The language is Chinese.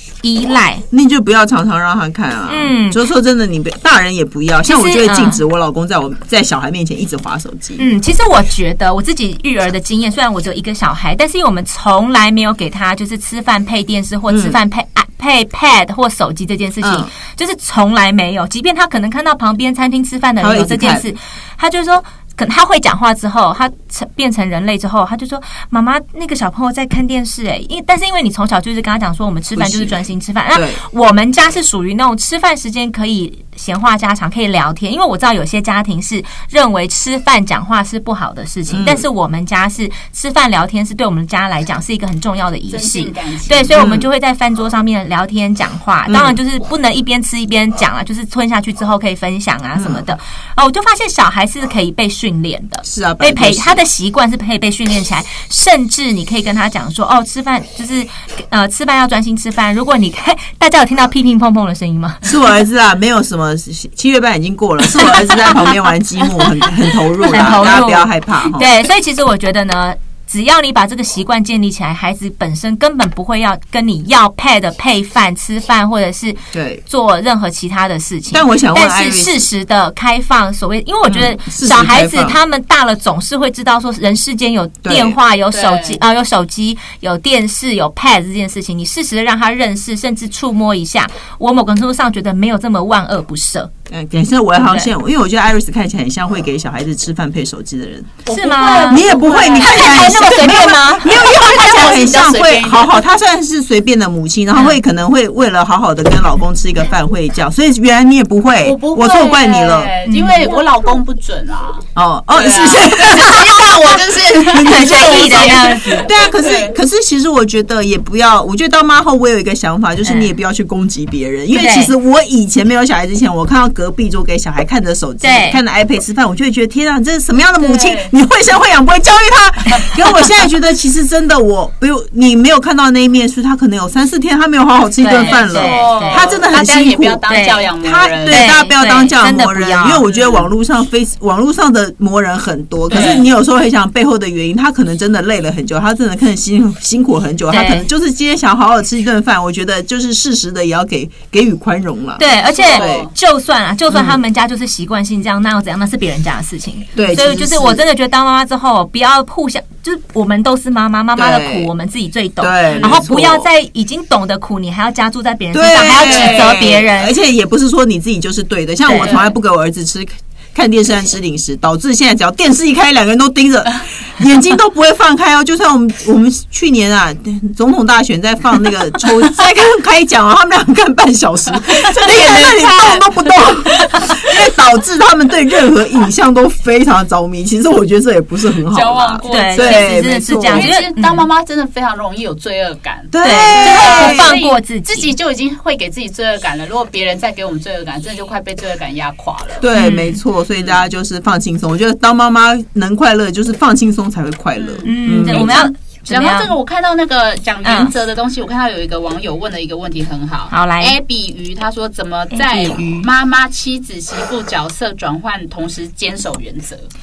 依赖。那你就不要常常让他看啊。嗯就说真的，你不大人也不要。像我其就实会禁止我老公在我在小孩面前一直划手机。嗯，其实我觉得我自己育儿的经验，虽然我只有一个小孩，但是因为我们从来没有给他就是吃饭配电视或吃饭配、啊配 pad 或手机这件事情，嗯就是从来没有。即便他可能看到旁边餐厅吃饭的他会人有一直这件看事，他就说。可能他会讲话之后，他成变成人类之后，他就说：“妈妈，那个小朋友在看电视。”哎，因但是因为你从小就是跟他讲说，我们吃饭就是不行专心吃饭。那对我们家是属于那种吃饭时间可以闲话家常，可以聊天。因为我知道有些家庭是认为吃饭讲话是不好的事情，但是我们家是吃饭聊天是对我们家来讲是一个很重要的仪增式进。感情对，所以我们就会在饭桌上面聊天讲话，当然就是不能一边吃一边讲啊，就是吞下去之后可以分享啊什么的。哦，我就发现小孩是可以被训练的，是啊，被本来培就是他的习惯是可以被训练起来，甚至你可以跟他讲说，哦，吃饭就是呃，吃饭要专心吃饭。如果你 大家有听到乒乒乓乓的声音吗？是我儿子啊，没有什么七月半已经过了，是我儿子在旁边玩积木，很很投入很啦，投入大家不要害怕哈。对，所以其实我觉得呢。只要你把这个习惯建立起来，孩子本身根本不会要跟你要配的配饭、吃饭，或者是对做任何其他的事情。但我想问但艾是瑞斯适时的开放，所谓，因为我觉得嗯适时小孩子开放他们大了总是会知道说，人世间有对电话、有手机对啊、有手机、有电视、有 pad 这件事情，你适时的让他认识，甚至触摸一下，我某个程度上觉得没有这么万恶不赦，嗯，等一下我要好像，因为我觉得艾瑞斯看起来很像会给小孩子吃饭配手机的人，是吗？你也不会，啊你看起来啊还那很像么随便吗？没有，因为他看起来很像我是比较随会便一点好好，她虽然是随便的母亲，然后嗯会可能会为了好好的跟老公吃一个饭会这样，所以原来你也不会，我不会，欸我错怪你了，因嗯为我老公不准 啊。哦哦，对啊是是。要让我就是很在意的样子。 对啊，可是对可是，其实我觉得也不要。我觉得当妈后，我有一个想法，就是嗯你也不要去攻击别人，因为对其实我以前没有小孩之前，我看到隔壁桌给小孩看着手机对、看着 iPad 吃饭，我就会觉得天啊，这是什么样的母亲对？你会生会养，不会教育 他。可我现在觉得，其实真的我，不用你没有看到那一面，是他可能有三四天他没有好好吃一顿饭 对了对。他真的很大家也辛苦不要当教养魔他人，对大家不要当这样真的磨不人，要因为我觉得网络上非网络上的磨人很多，可是对你有时候很想背后的原因，他可能真的累了很久，他真的可能辛辛苦很久，他对可能就是今天想好好吃一顿饭，我觉得就是适时的也要给给予宽容了。对，而且对嗯就算啊，就算他们家就是习惯性这样，那又怎样？那是别人家的事情。对所以其就实是是我真的觉得当妈妈之后，不要互相，就是我们都是妈妈，妈妈的对苦我们自己最懂。对然后没错不要在已经懂的苦，你还要加注在别人对，哎身上，还要指责别人而。且也不是说你自己就是对的。像我对从来不给我儿子吃看电视和吃零食，导致现在只要电视一开，两个人都盯着，眼睛都不会放开哦。就算我们我们去年啊，总统大选在放那个抽，在看开讲啊，他们俩看半小时，真的也那里动都不动，因为导致他们对任何影像都非常着迷。其实我觉得这也不是很好啦，交往过对，其对实真没的是嗯错这样，因因为其实为当妈妈真的非常容易有罪恶感。对，就是不放过自己自己就已经会给自己罪恶感了。如果别人再给我们罪恶感，真的就快被罪恶感压垮了。对，嗯没错，所以大家就是放轻松。我觉得当妈妈能快乐，就是放轻松才会快乐。嗯，对，我们要怎然么后这个样？我看到那个讲原则的东西，我看到有一个网友问了一个问题很好。好来，Abby 鱼他说怎么在 Abby 鱼妈妈、妻子、媳妇角色转换同时坚守原则？